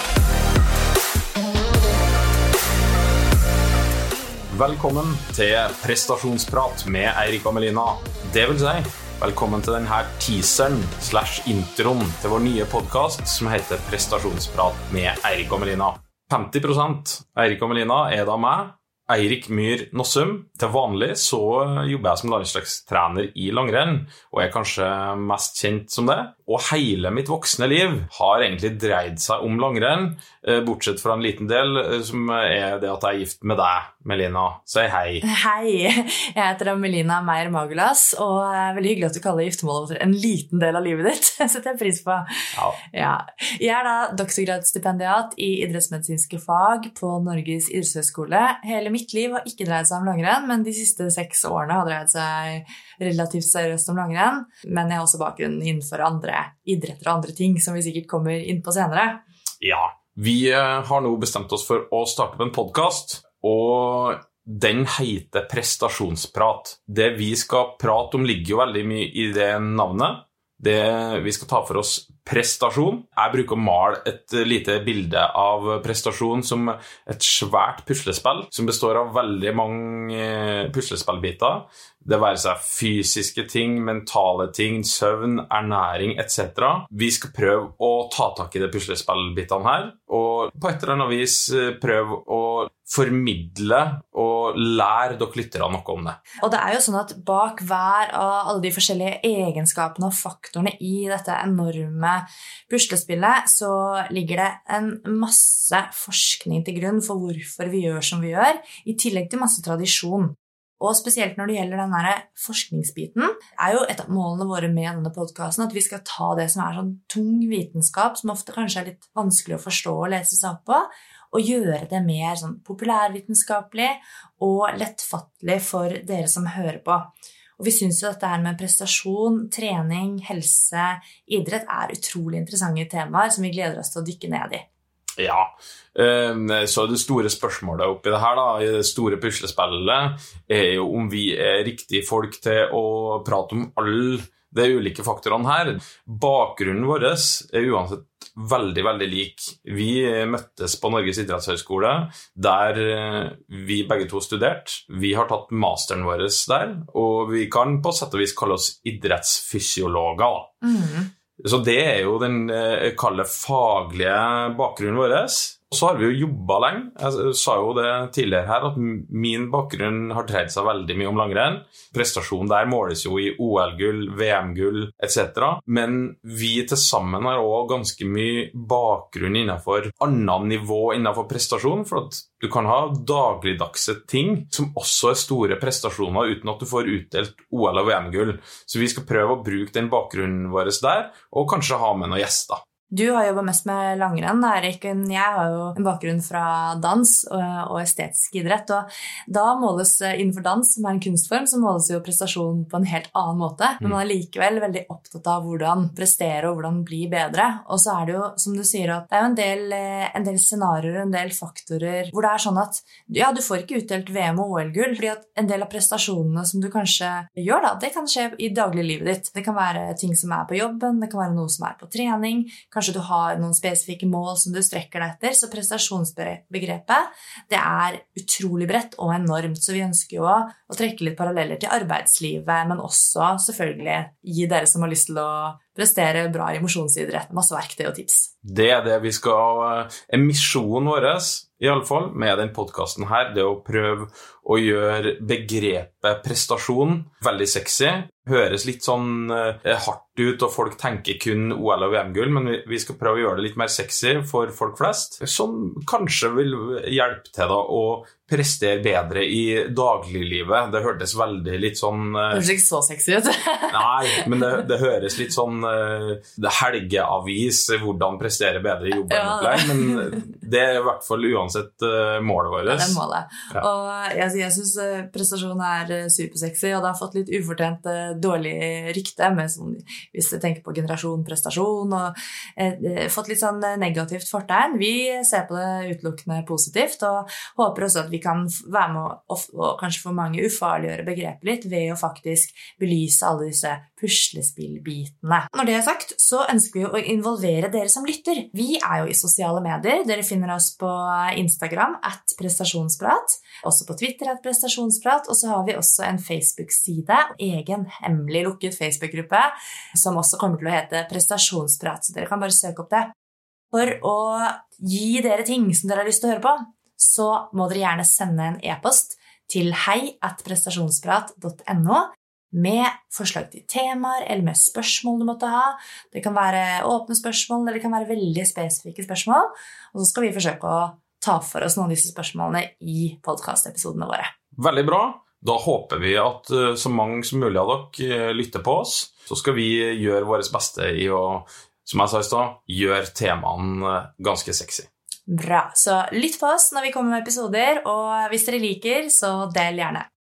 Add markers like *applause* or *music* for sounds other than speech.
Velkommen til prestasjonsprat med Eirik og Melina. Det vil si, velkommen til denne teaseren slash introen til vår nye podkast som heter Prestasjonsprat med Eirik og Melina. 50% Eirik og Melina er da meg, Eirik Myhr Nossum. Til vanlig så jobber jeg som landslagstrener i langrenn, og er kanskje mest kjent som det. Og hele mitt voksne liv har egentlig dreid seg om langrenn, eh, bortsett fra en liten del, eh, som er det at jeg er gift med deg, Melina. Si hei. Hei, jeg heter Melina Meyer Magulas, og det er veldig hyggelig at du kaller giftermålet en liten del av livet ditt. *laughs* Det setter jeg pris på. Ja. Ja. Jeg er da doktorgradsstipendiat i idrettsmedisinske fag på Norges idrettshøgskole. Hele mitt liv har ikke dreid seg om langrenn, men de siste seks årene har dreid seg relativt seriøst om langrenn. Men jeg har også bakgrunn innenfor andre idretter og andre ting, som vi sikkert kommer inn på senere. Ja, vi eh, har nå bestemt oss for å starte opp en podkast, og den heter Prestasjonsprat. Det vi skal prate om, ligger jo veldig mye i det navnet. Det, vi skal ta for oss prestasjon. Jeg bruker å male et lite bilde av prestasjon som et svært puslespill som består av veldig mange eh, puslespillbiter. Det være seg fysiske ting, mentale ting, søvn, ernæring etc. Vi skal prøve å ta tak i de puslespillbitene her, og på et eller annet vis eh, prøve å formidle og lære dere lyttere noe om det. Og det er jo sånn at bak hver av alle de forskjellige egenskapene og faktorene i dette enorme puslespillet, så ligger det en masse forskning til grunn for hvorfor vi gjør som vi gjør, i tillegg til masse tradisjon. Og spesielt når det gjelder den forskningsbiten, er jo et av målene våre med denne podkasten at vi skal ta det som er sånn tung vitenskap, som ofte kanskje er litt vanskelig å forstå og lese seg opp på, og gjøre det mer sånn populærvitenskapelig og lettfattelig for dere som hører på. Og vi syns jo dette her med prestasjon, trening, helse, idrett er utrolig interessante temaer som vi gleder oss til å dykke ned i. Ja. eh, Så det store spørsmålet oppi det her, da, i det store puslespillet, er jo om vi er riktige folk til å prate om alle de ulike faktorene her. Bakgrunnen vår er uansett veldig, veldig lik. Vi møttes på Norges idrettshøgskole, der eh, vi begge to studerte. Vi har tatt masteren vår der, og vi kan på sett og vis kalle oss idrettsfysiologer. Mm. Så det er jo den eh, kalde faglige bakgrunnen vår. Så har vi jo jobba lenge. Jeg sa jo det tidligere her at min bakgrunn har dreid seg veldig mye om langrenn. Prestasjonen der måles jo i OL-gull, VM-gull etc. Men vi til sammen har òg ganske mye bakgrunn innenfor annet nivå innenfor prestasjon. For at du kan ha dagligdagse ting som også er store prestasjoner uten at du får utdelt OL- og VM-gull. Så vi skal prøve å bruke den bakgrunnen vår der, og kanskje ha med noen gjester. Du har jobba mest med langrenn, Erik. Jeg har jo en bakgrunn fra dans og, estetisk idrett. Og da måles eh, innenfor dans, som er en kunstform, så måles jo prestasjon på en helt annen måte. Men man er likevel veldig opptatt av hvordan prestere og hvordan bli bedre. Og så er det jo, som du sier, at det er jo en del, eh, en del scenarioer, en del faktorer hvor det er sånn at ja, du får ikke utdelt VM og OL-gull, fordi at en del av prestasjonene som du kanskje gjør, da, det kan skje i dagliglivet ditt. Det kan være ting som er på jobben, det kan være noe som er på trening. Kanskje du har noen spesifikke mål som du strekker deg etter. Så prestasjonsbegrepet det er utrolig bredt og enormt. Så vi ønsker jo å, trekke litt paralleller til arbeidslivet, men også selvfølgelig gi dere som har lyst til å prestere bra i mosjonsidrett, masse verktøy og tips. Det er det vi skal er Misjonen vår i alle fall, med den podkasten her, det å prøve å gjøre begrepet prestasjon veldig sexy. Høres litt sånn eh, hardt ut, og folk tenker kun OL og VM-gull, men vi skal prøve å gjøre det litt mer sexy for folk flest, som kanskje vil hjelpe til da å prestere bedre i dagliglivet. Det hørtes veldig litt sånn uh, Det høres ikke så sexy ut. *laughs* Nei, men det, det høres litt sånn uh, det helgeavis, hvordan prestere bedre i jobben. Ja. opplegg, Men det er i hvert fall uansett uh, målet vårt. Det er målet. Ja. Og jeg, jeg syns prestasjon er supersexy, og det har fått litt ufortjent dårlig rykte. Med sånn, hvis du tenker på generasjon prestasjon, og fått litt sånn negativt fortegn. Vi ser på det utelukkende positivt, og håper også at vi kan være med å, og kanskje for mange ufarliggjøre begrepet litt ved å faktisk belyse alle disse puslespillbitene. Når det er sagt, så ønsker vi å involvere dere som lytter. Vi er jo i sosiale medier. Dere finner oss på Instagram at prestasjonsprat, også på Twitter at prestasjonsprat, og så har vi også en Facebook-side, egen hemmelig lukket Facebook-gruppe, som også kommer til å hete Prestasjonsprat, så dere kan bare søke opp det. For å gi dere ting som dere har lyst til å høre på, så må dere gjerne sende en e-post til hei at prestasjonsprat.no med forslag til temaer eller med spørsmål du måtte ha. Det kan være åpne spørsmål eller det kan være veldig spesifikke spørsmål. Og så skal vi forsøke å ta for oss noen av disse spørsmålene i podkastepisodene våre. Veldig bra. Da håper vi at eh, så mange som mulig av dere eh, lytter på oss. Så skal vi gjøre vårt beste i å, som jeg sa i stad, gjøre temaene eh, ganske sexy. Bra. Så lytt på oss når vi kommer med episoder, og hvis dere liker, så del gjerne.